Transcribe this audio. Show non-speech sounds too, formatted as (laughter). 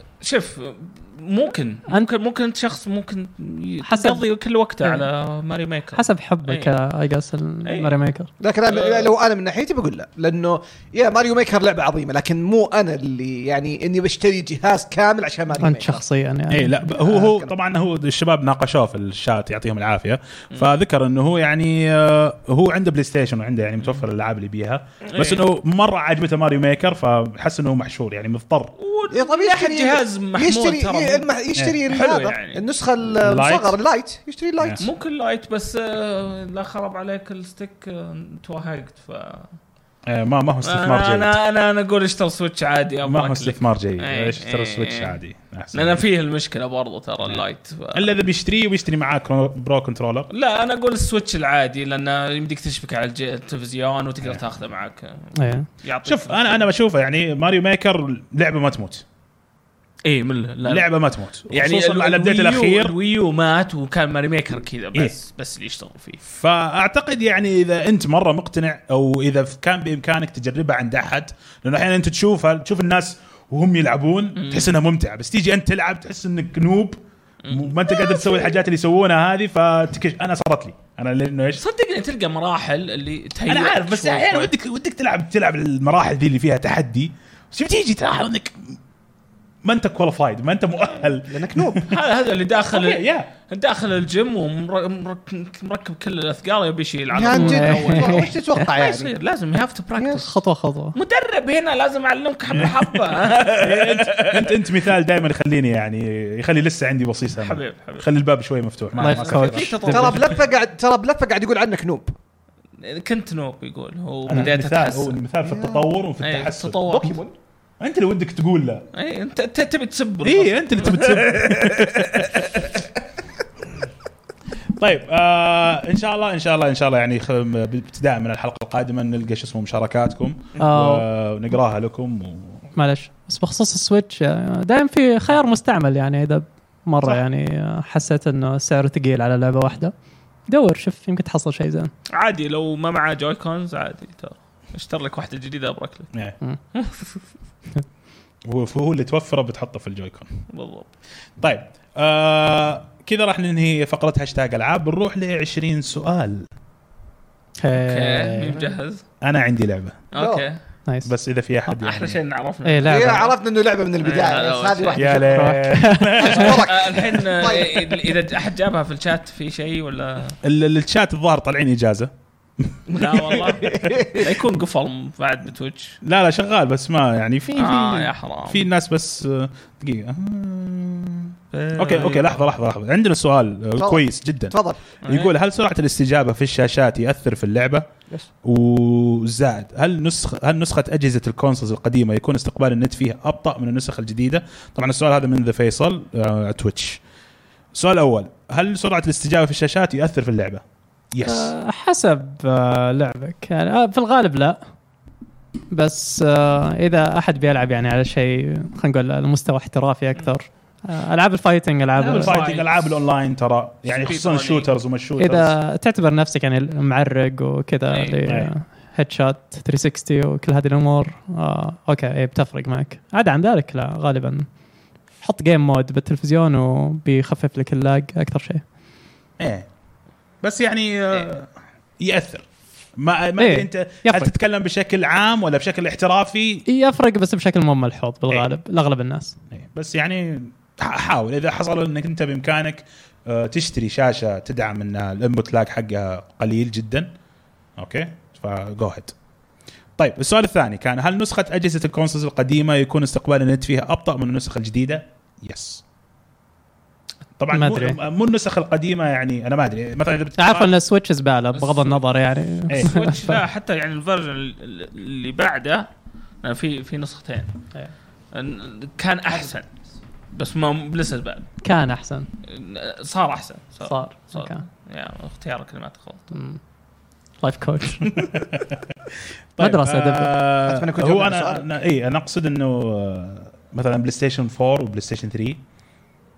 شوف ممكن ممكن ممكن انت شخص ممكن حسب- يقضي كل وقته إيه. على ماري ميكر حسب إيه. حبك آه، اي قص أي. الماري ميكر لكن أنا أه. لو انا من ناحيتي بقول لا لانه يا ماريو ميكر لعبه عظيمه لكن مو انا اللي يعني اني بشتري جهاز كامل عشان ماريو انت ميكر شخصيا يعني اي إيه، لا ب- آه، هو هو طبعا هو الشباب ناقشوه في الشات يعطيهم العافيه فذكر انه هو يعني آه، هو عنده بلاي ستيشن وعنده يعني متوفر الالعاب اللي بيها بس إيه. انه مره عجبته ماريو ميكر فحس انه محشور يعني مضطر يا طبيعي يا أخي الجهاز محمول يشتري ترى. ي- المح- يشتري حلو هذا يعني. النسخه اللايت. الصغر اللايت يشتري اللايت ممكن لايت بس آه، لا خرب عليك الستيك آه، توهقت ف آه، ما ما هو استثمار انا جيد انا انا, أنا اقول اشتر سويتش عادي ما أبغاك هو لك. استثمار جيد إيه، ايش ترى إيه، سويتش إيه. عادي احسن لان فيه المشكله برضو ترى اللايت ف... الا اذا بيشتريه ويشتري معاه كرو- برو كنترولر لا انا اقول السويتش العادي لانه يمديك تشبك على الج- التلفزيون وتقدر تاخذه معك إيه. يعطيك شوف انا انا بشوفه يعني ماريو ميكر لعبه ما تموت اي إيه، من لا لا. لعبه ما تموت يعني خصوصاً على إيه. الابديت الويو- الاخير الويو مات وكان ماري ميكر كذا بس بس اللي يشتغل فيه فاعتقد يعني اذا انت مره مقتنع او اذا ف- كان بامكانك تجربها عند احد لانه احيانا انت تشوفها تشوف الناس وهم يلعبون تحس انها ممتعه بس تيجي انت تلعب تحس انك نوب ما انت قادر تسوي الحاجات اللي يسوونها هذه فتكش انا صارت لي انا لانه ايش صدقني تلقى مراحل اللي تهيئ انا عارف بس احيانا ودك ودك تلعب تلعب المراحل ذي اللي فيها تحدي بس يوم تيجي تلاحظ انك ما انت كواليفايد ما انت مؤهل لانك نوب هذا هذا طبيعي، اللي داخل يا (laughs) داخل الجيم ومركب كل الاثقال يبي يشيل يا العضله جد أول. (laughs) والله وش (laughs) تتوقع ما يعني؟ يصير لازم هاف تو براكتس خطوه خطوه مدرب هنا لازم اعلمك (laughs) حبه حبه انت انت مثال دائما يخليني يعني يخلي لسه عندي بصيص امل حبيب- حبيب. خلي الباب شوي مفتوح ما لايف ما- كوتش ترى بلفه قاعد ترى بلفه قاعد يقول عنك نوب كنت نوب يقول هو أنا بديت مثال هو اتحسن مثال في التطور وفي اي التحسن تطور بوكيمون انت اللي ودك تقول له اي انت أنت تبي تسب اي انت اللي تبي (laughs) تسب طيب آه ان شاء الله ان شاء الله ان شاء الله يعني خ- ابتداء من الحلقه القادمه نلقى شو اسمه مشاركاتكم إيه. آه. ونقراها لكم و... معلش بس بخصوص السويتش دائما في خيار مستعمل يعني اذا مره صح. صح. يعني حسيت انه سعره ثقيل على لعبه واحده دور شوف يمكن تحصل شيء زين عادي لو ما معاه جوي كونز عادي ترى اشتر لك واحده جديده ابرك لك إيه. مم. هو هو اللي توفره بتحطه في الجويكون بالضبط طيب آه كذا راح ننهي فقره هاشتاج العاب بنروح ل 20 سؤال اوكي آه. اوكي مين مجهز انا عندي لعبه اوكي يعني نايس إيه، بس بس اذا في احد يعني احلى شيء إن عرفنا اي هي لعبه إيه، عرفنا انه لعبه من البدايه إيه، بس هذه أول واحده يا ليل أشكرك. (laughs) آه، الحين آه، طيب. اذا احد جابها في الشات في شيء ولا ال- ال- الشات الظاهر طالعين اجازه لا (laughs) والله لا يكون قفل بعد بتويتش لا لا شغال بس ما يعني في اه في يا حرام في ناس بس آه، دقيقه آه. اوكي اوكي لحظه لحظه لحظه عندنا سؤال آه، تفضل. كويس جدا تفضل يقول هل سرعه الاستجابه في الشاشات ياثر في اللعبه؟ يس. وزائد هل نسخ هل نسخه اجهزه الكونسولز القديمه يكون استقبال النت فيها ابطا من النسخ الجديده؟ طبعا السؤال هذا من ذا فيصل آه، على تويتش. السؤال الاول هل سرعه الاستجابه في الشاشات ياثر في اللعبه؟ يس آه، حسب آه، لعبك يعني آه، في الغالب لا بس آه، اذا احد بيلعب يعني على شيء خلينا نقول على مستوى احترافي اكثر آه، العاب الفايتنج العاب العاب الفايتنج العاب الاونلاين ترى يعني Speed خصوصا running. الشوترز وما الشوترز اذا تعتبر نفسك يعني معرق وكذا أي. أي. هيد شوت 360 وكل هذه الامور آه اوكي اي بتفرق معك عدا عن ذلك لا غالبا حط جيم مود بالتلفزيون وبيخفف لك اللاج اكثر شيء ايه بس يعني آه، ياثر ما ما إيه. ادري انت هل يفرق. تتكلم بشكل عام ولا بشكل احترافي يفرق إيه، بس بشكل مو ملحوظ بالغالب لاغلب الناس إيه، بس يعني ح- حاول اذا حصل انك انت بامكانك آه، تشتري شاشه تدعم ان الانبوت لاج حقها قليل جدا اوكي فجو هيد طيب السؤال الثاني كان هل نسخه اجهزه الكونسولز القديمه يكون استقبال النت فيها ابطا من النسخ الجديده؟ يس طبعا ما مو- أدري. مو النسخ القديمه يعني انا ما ادري مثلا اذا بت- عارف ان السويتش زباله بغض النظر يعني آه. إيه. (laughs) سويتش لا حتى يعني الفيرجن اللي بعده آه، في في نسختين طيب. إيه. آه، كان احسن بس ما لسه بعد كان احسن آه، صار احسن صار صار. كان يا اختيار الكلمات غلط لايف كوتش طيب، مدرسة دبل. آه أتمنى كنت هو إيه، جاوبت انا السؤال. انا اي انا اقصد انه آه، مثلا بلاي ستيشن 4 وبلاي ستيشن 3